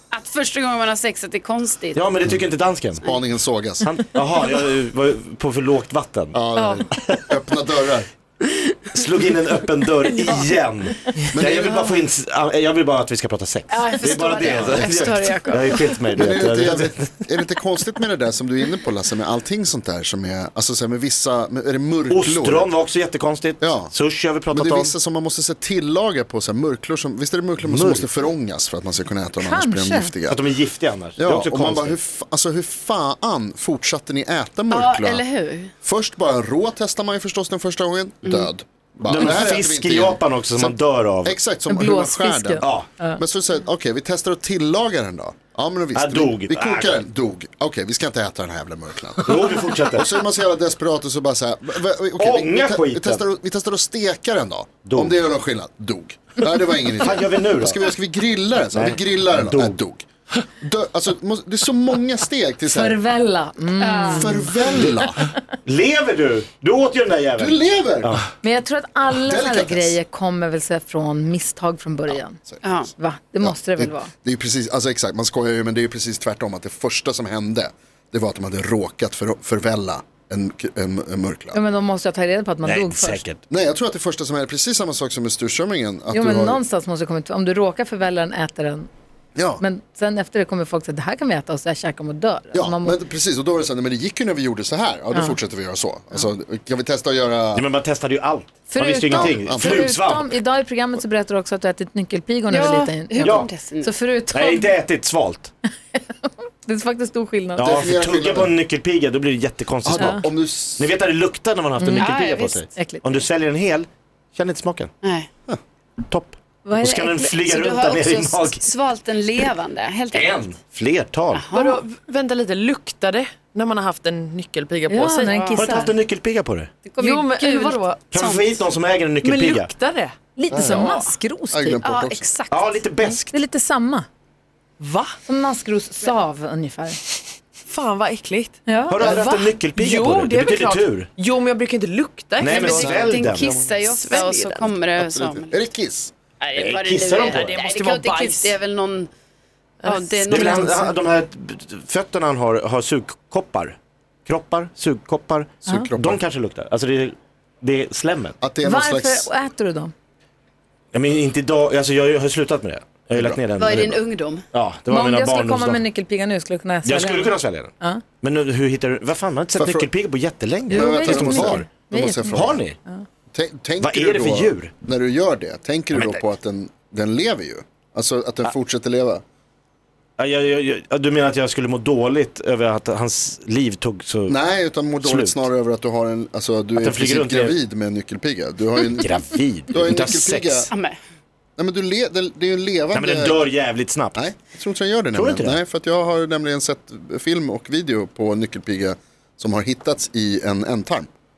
att första gången man har sex att det är konstigt. ja, men det tycker inte dansken. aningen sågas. Han, jaha, jag eh, var på för lågt vatten. Ja, öppna dörrar. Slog in en öppen dörr igen. Men jag, vill bara få in, s- jag vill bara att vi ska prata sex. Ja, jag det är förstår bara det. det. Jag förstår det, Jakob. Jag har ju skilt mig. Du Men är vet. det, inte, Jag vet. jävligt- är det inte konstigt med det där som du är inne på Lasse, med allting sånt där som är, alltså så här, med vissa, med, är det mörklor? Ostron var också jättekonstigt. Ja. Sushi har vi Men pratat det är om. vissa som man måste se tillaga på, så här, mörklor som, visst är det mörklor som Mörk. måste förångas för att man ska kunna äta dem, annars blir de Kanske. giftiga. Att de är giftiga annars. det är Ja, också och man bara, hur, konstigt. fa- alltså, hur fan fortsatte ni äta Ja, mörklöv? eller hur? Först bara rå testar man ju förstås den första gången, Mm. död. Bara, De "Det här här äter vi fisk inte i igen." Japan också som man dör av. Exakt, som En hur man skär blåsfisk, den. ja. Ja. Men så säger okej vi testar att tillaga den då. Ja men visst, Ja, dog. vi, vi kokar Ja. den, dog. Okej vi ska inte äta den här jävla mörklan. Jo, vi fortsätter. Och så är man så jävla desperat och så bara så här, "Va- va- okej, vi, vi, Ånga te- vi, skiten. testar, att- vi testar att steka den då. Dog. Om det gör någon skillnad, dog. Nej det var ingen idé. Vad fan gör vi nu då? Ska vi, ska vi grilla den? Så? här? Nej. Vi grillar den då. Dog. Nej, dog. Dö, alltså, måste, det är så många steg till så här, Förvälla. Mm. förvälla. Lever du? Du åt ju den där Du jäveln. lever! Men jag tror att alla sådana där Delikatess. grejer kommer väl sig från misstag från början. Ja. Va? Det måste det väl det, vara. det är ju precis, alltså exakt, man skojar ju men det är ju precis tvärtom att det första som hände det var att de hade råkat för, förvälla en, en, en mörklöv. Ja, men de måste jag ta reda på att man Nej, dog först. säkert. Nej jag tror att det första som hände, precis samma sak som med surströmmingen. Att Jo, du men har, någonstans måste det komma ut. Om du råkar förvälla den, äter den. ja, men, Men sen efter det kommer folk säga, det här kan vi äta och så här käkar man och dör. Alltså, ja man må- men precis och då var det så här, nej, men det gick ju när vi gjorde så här, ja då fortsätter vi göra så. Alltså, kan vi testa att göra, Ja, men man testade ju allt. Man visste ju ingenting. förutom, Flugsvamp. idag i programmet så berättar du också att du ätit nyckelpigor när du Ja, var liten. hur Ja. kom det sig nu? Så förutom, Nej, inte ätit svalt. det är faktiskt stor skillnad. Ja, för Definiera tugga på skillnaden. en nyckelpiga då blir det jättekonstig Ja, smak. om du, Ni vet att det luktar när man har haft en Ja, ja, nyckelpiga på visst. sig. Äckligt. Om du säljer en hel, känner inte smaken. Nej. Topp. Vad är Då det ska den äckligt? flyga Så du runt där har nere i också magen. s- svalt en levande, helt En, enkelt. flertal. Vadå, v- vänta lite, luktar det när man har haft en nyckelpiga på Ja, sig? när den Har du inte kissar. haft en nyckelpiga på dig? Det kom Jo, ju men gult. vadå? Kan vi få hit någon som äger en Men nyckelpiga? luktar det? Lite som maskros jag har typ. glömt bort Ja, också. exakt. Ja, lite bäst. Det är lite samma. Va? Som maskrossav ungefär. Fan vad äckligt. Har du aldrig haft en nyckelpiga jo, på dig? det Det är väl betyder klart. tur. Jo, men jag brukar inte lukta Nej, men efter det. svälj Den den. kissar ju ofta och så Svälj den. kommer det Absolut som... inte. Är det kiss? Nej, vad kissar de på är. det? Nej, Det måste kan vara inte bajs. kiss, Det är väl någon... Ja, det är Det är väl någon han, han, de här fötterna han har, har sugkoppar. Kroppar, sugkoppar. Sugkroppar. De kanske luktar. Alltså det, är- det är slemmet. Att det är någon Varför slags... äter du dem? Ja, men inte idag, alltså jag har slutat med det. Jag har ju lagt ner den. Vad är din ungdom? Ja, det Men var Om mina jag skulle komma barndomsdagar. med nyckelpiga nu skulle jag kunna svälja Jag skulle den. kunna svälja den. Ja. Men nu, hur hittar du, vad fan man har inte sett Varför- nyckelpigor på jättelänge. Jo, Men det är vänta, då måste kvar. jag- då Vi måste jag är- fråga. Har ni? Tän- tänker Vad är du det för då- djur? När du gör det, tänker du Ja, då men- på att den, den lever ju? Alltså att den fortsätter leva? Mm. Ja, jag, jag, jag, ja, du menar att jag skulle må dåligt över att hans liv tog så... Nej, utan mår Slut. dåligt snarare över att du har en, alltså du är den i flyger princip runt i- Mm. gravid med en nyckelpiga. Du har ju en, nej Gravid. Du har en Utan nyckelpiga. sex. Ja, men, men du le, den, det är ju en Nej levande... men den dör jävligt snabbt. Nej, jag tror inte den gör det Tror du inte nämligen. det? Nej, för att jag har nämligen sett film och video på nyckelpiga som har hittats i en ändtarm.